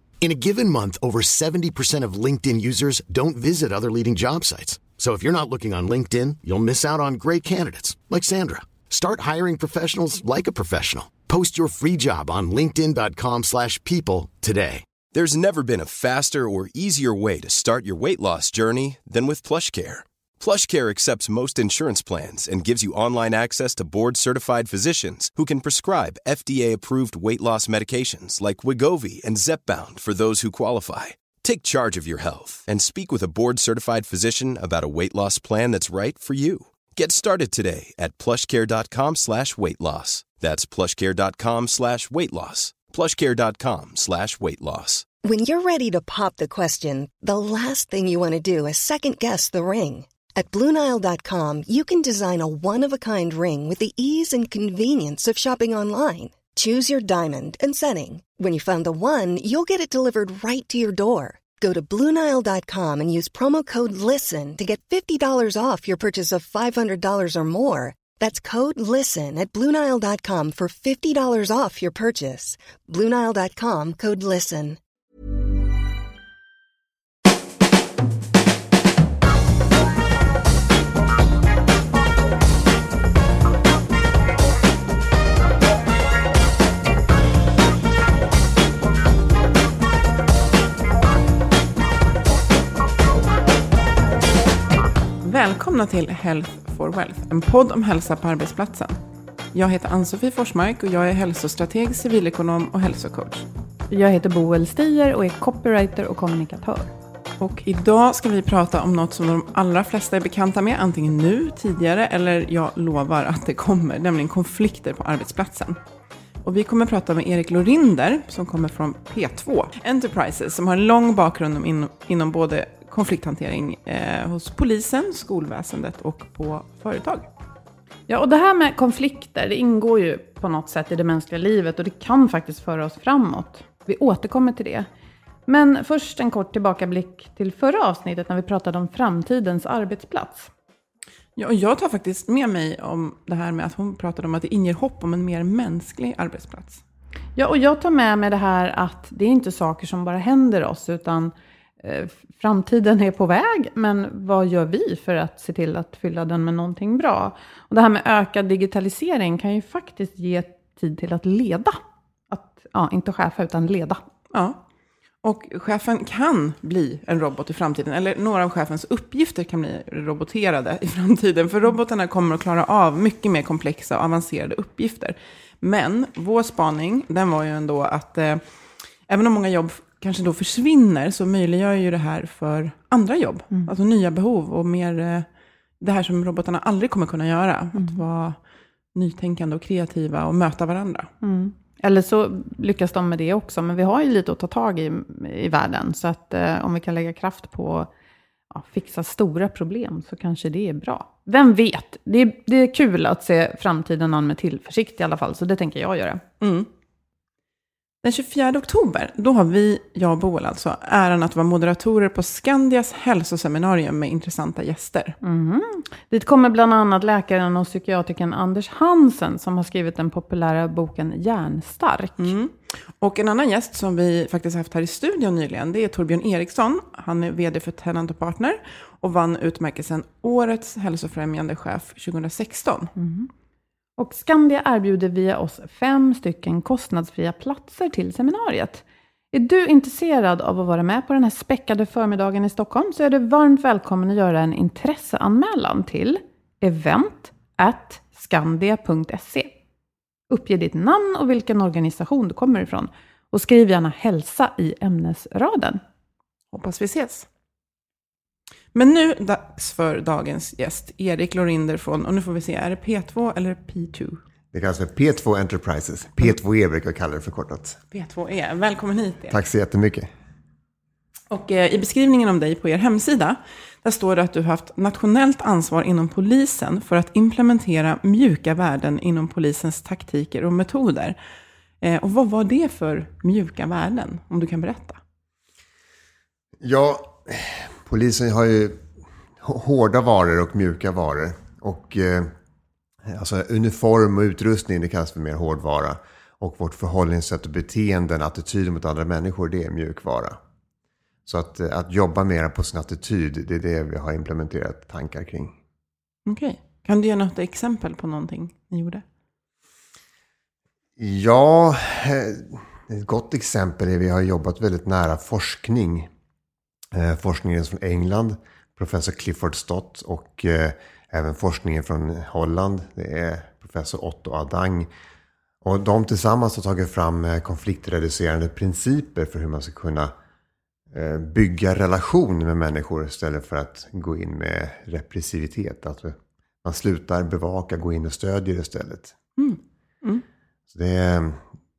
In a given month, over 70% of LinkedIn users don't visit other leading job sites. So if you're not looking on LinkedIn, you'll miss out on great candidates like Sandra. Start hiring professionals like a professional. Post your free job on linkedin.com/people today. There's never been a faster or easier way to start your weight loss journey than with PlushCare. PlushCare accepts most insurance plans and gives you online access to board-certified physicians who can prescribe FDA-approved weight loss medications like Wigovi and Zepbound for those who qualify. Take charge of your health and speak with a board-certified physician about a weight loss plan that's right for you. Get started today at plushcare.com slash weight loss. That's plushcare.com slash weight loss. plushcare.com slash weight loss. When you're ready to pop the question, the last thing you want to do is second guess the ring. At Bluenile.com, you can design a one of a kind ring with the ease and convenience of shopping online. Choose your diamond and setting. When you find the one, you'll get it delivered right to your door. Go to Bluenile.com and use promo code LISTEN to get $50 off your purchase of $500 or more. That's code LISTEN at Bluenile.com for $50 off your purchase. Bluenile.com code LISTEN. Välkomna till Health for Wealth, en podd om hälsa på arbetsplatsen. Jag heter Ann-Sofie Forsmark och jag är hälsostrateg, civilekonom och hälsocoach. Jag heter Boel Stier och är copywriter och kommunikatör. Och idag ska vi prata om något som de allra flesta är bekanta med, antingen nu, tidigare eller jag lovar att det kommer, nämligen konflikter på arbetsplatsen. Och vi kommer prata med Erik Lorinder som kommer från P2 Enterprises som har en lång bakgrund inom, inom både konflikthantering eh, hos polisen, skolväsendet och på företag. Ja, och det här med konflikter, det ingår ju på något sätt i det mänskliga livet och det kan faktiskt föra oss framåt. Vi återkommer till det. Men först en kort tillbakablick till förra avsnittet när vi pratade om framtidens arbetsplats. Ja, och jag tar faktiskt med mig om det här med att hon pratade om att det inger hopp om en mer mänsklig arbetsplats. Ja, och jag tar med mig det här att det är inte saker som bara händer oss, utan Eh, framtiden är på väg, men vad gör vi för att se till att fylla den med någonting bra? Och det här med ökad digitalisering kan ju faktiskt ge tid till att leda. Att, ja, inte chefa, utan leda. Ja, och chefen kan bli en robot i framtiden, eller några av chefens uppgifter kan bli roboterade i framtiden, för robotarna kommer att klara av mycket mer komplexa och avancerade uppgifter. Men vår spaning, den var ju ändå att eh, även om många jobb kanske då försvinner, så möjliggör ju det här för andra jobb, Mm. alltså nya behov och mer eh, det här som robotarna aldrig kommer kunna göra, att vara nytänkande och kreativa och möta varandra. Mm. Eller så lyckas de med det också, men vi har ju lite att ta tag i i världen. Så att eh, om vi kan lägga kraft på att ja, fixa stora problem så kanske det är bra. Vem vet? Det är, det är kul att se framtiden an med tillförsikt i alla fall, så det tänker jag göra. Mm. Den 24 oktober, då har vi, jag och Boel alltså, äran att vara moderatorer på Skandias hälsoseminarium med intressanta gäster. Mhm. Dit kommer bland annat läkaren och psykiatrikern Anders Hansen som har skrivit den populära boken Hjärnstark. Mm. Och en annan gäst som vi faktiskt haft här i studion nyligen, det är Torbjörn Eriksson. Han är vd för Tenant och Partner och vann utmärkelsen Årets hälsofrämjande chef 2016. Och Skandia erbjuder via oss fem stycken kostnadsfria platser till seminariet. Är du intresserad av att vara med på den här späckade förmiddagen i Stockholm så är du varmt välkommen att göra en intresseanmälan till event skandia.se. Uppge ditt namn och vilken organisation du kommer ifrån. Och skriv gärna hälsa i ämnesraden. Hoppas vi ses. Men nu dags för dagens gäst, Erik Lorinder från, och nu får vi se, är det P2 eller P2? Det kallas för P2 Enterprises. P2E brukar jag kalla det förkortat. P2E. Välkommen hit Erik. Tack så jättemycket. Och eh, i beskrivningen om dig på er hemsida, där står det att du har haft nationellt ansvar inom polisen för att implementera mjuka värden inom polisens taktiker och metoder. Eh, och vad var det för mjuka värden, om du kan berätta? Ja, polisen har ju hårda varor och mjuka varor. Och eh, alltså uniform och utrustning, det kallas för mer hårdvara. Och vårt förhållningssätt och beteenden, attityder mot andra människor, det är mjukvara. Så att, eh, att jobba mer på sin attityd, det är det vi har implementerat tankar kring. Okej. Kan du ge något exempel på någonting ni gjorde? Ja, eh, ett gott exempel är att vi har jobbat väldigt nära forskning. Eh, forskningen från England, professor Clifford Stott och eh, även forskningen från Holland. Det är professor Otto Adang. Och de tillsammans har tagit fram konfliktreducerande principer för hur man ska kunna bygga relation med människor istället för att gå in med repressivitet. Att man slutar bevaka, gå in och stödjer istället. Mm. Mm. Så det